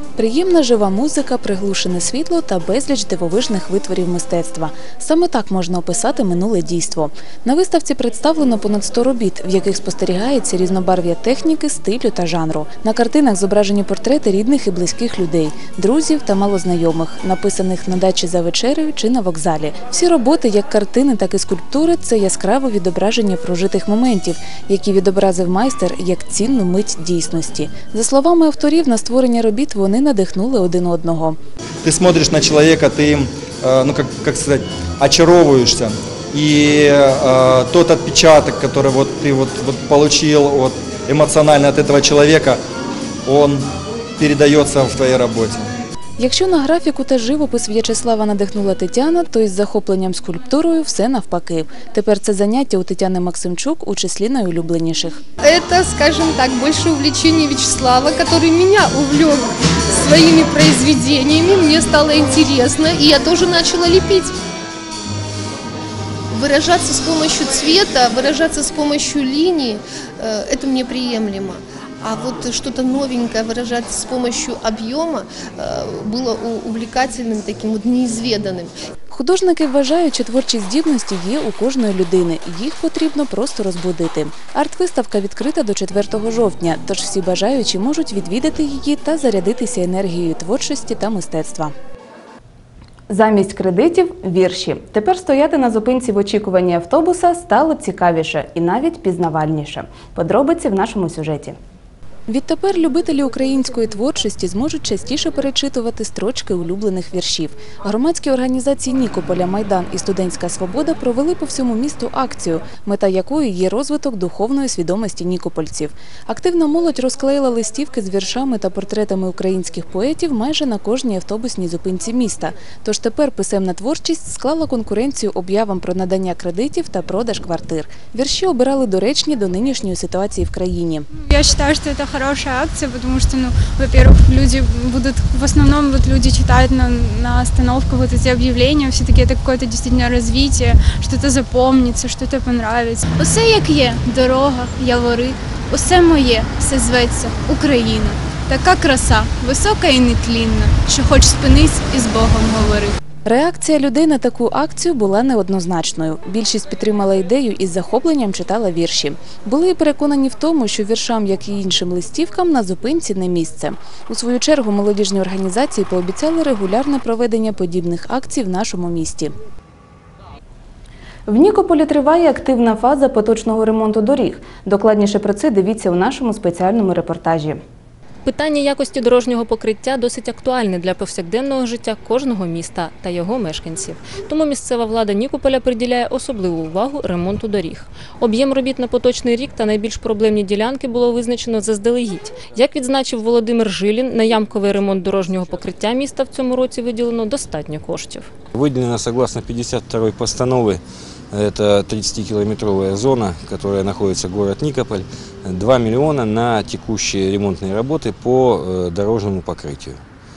Приємна жива музика, приглушене світло та безліч дивовижних витворів мистецтва. Саме так можна описати минуле дійство. На виставці представлено понад 100 робіт, в яких спостерігається різнобарв'я техніки, стилю та жанру. На картинах зображені портрети рідних і близьких людей, друзів та малознайомих, написаних на дачі за вечерею чи на вокзалі. Всі роботи, як картини, так і скульптури, це яскраве відображення прожитих моментів, які відобразив майстер як цінну мить дійсності. За словами авторів, на створення робіт вони надихнули один одного. Ти смотриш на чоловіка, ти е, ну як, як сказати, очаровуєшся. І э, тот відпечаток, який вот ты вот, вот получил от, эмоционально от этого человека, он передается в твоїй роботі. Якщо на графіку та живопис В'ячеслава надихнула Тетяна, то із захопленням скульптурою все навпаки. Тепер це заняття у Тетяни Максимчук у числі найулюбленіших. Це, скажімо так, більше увлечення В'ячеслава, який мене увлек. Своими произведениями. Мне стало интересно, и я тоже начала лепить. Выражаться с помощью цвета, выражаться с помощью линий, э, это мне приемлемо. А вот что-то новенькое выражаться с помощью объема э, было увлекательным, таким вот неизведанным. Художники вважають, що творчі здібності є у кожної людини. Їх потрібно просто розбудити. Арт-виставка відкрита до 4 жовтня, тож всі бажаючі можуть відвідати її та зарядитися енергією творчості та мистецтва. Замість кредитів вірші. Тепер стояти на зупинці в очікуванні автобуса стало цікавіше і навіть пізнавальніше. Подробиці в нашому сюжеті. Відтепер любителі української творчості зможуть частіше перечитувати строчки улюблених віршів. Громадські організації Нікополя, Майдан і Студентська Свобода провели по всьому місту акцію, мета якої є розвиток духовної свідомості нікопольців. Активна молодь розклеїла листівки з віршами та портретами українських поетів майже на кожній автобусній зупинці міста. Тож тепер писемна творчість склала конкуренцію об'явам про надання кредитів та продаж квартир. Вірші обирали доречні до нинішньої ситуації в країні. Я считаю, что это хорошая акция, потому что, ну, во-первых, люди будут, в основном вот люди читают на, на остановках вот эти объявления, все-таки это какое-то действительно развитие, что-то запомнится, что-то понравится. Усе як є, дорога, явори, усе моє, все зветься, Україна. Така краса, висока і нетлінна, що хоч спинись і з Богом говори. Реакція людей на таку акцію була неоднозначною. Більшість підтримала ідею і з захопленням читала вірші. Були і переконані в тому, що віршам, як і іншим листівкам, на зупинці не місце. У свою чергу молодіжні організації пообіцяли регулярне проведення подібних акцій в нашому місті. В Нікополі триває активна фаза поточного ремонту доріг. Докладніше про це дивіться у нашому спеціальному репортажі. Питання якості дорожнього покриття досить актуальне для повсякденного життя кожного міста та його мешканців. Тому місцева влада Нікополя приділяє особливу увагу ремонту доріг. Об'єм робіт на поточний рік та найбільш проблемні ділянки було визначено заздалегідь. Як відзначив Володимир Жилін, на ямковий ремонт дорожнього покриття міста в цьому році виділено достатньо коштів. Выделено согласно 52 постановы, Это 30-километровая зона, которая находится город Никополь. 2 миллиона на текущие ремонтные работы по э, дорожному покрытию.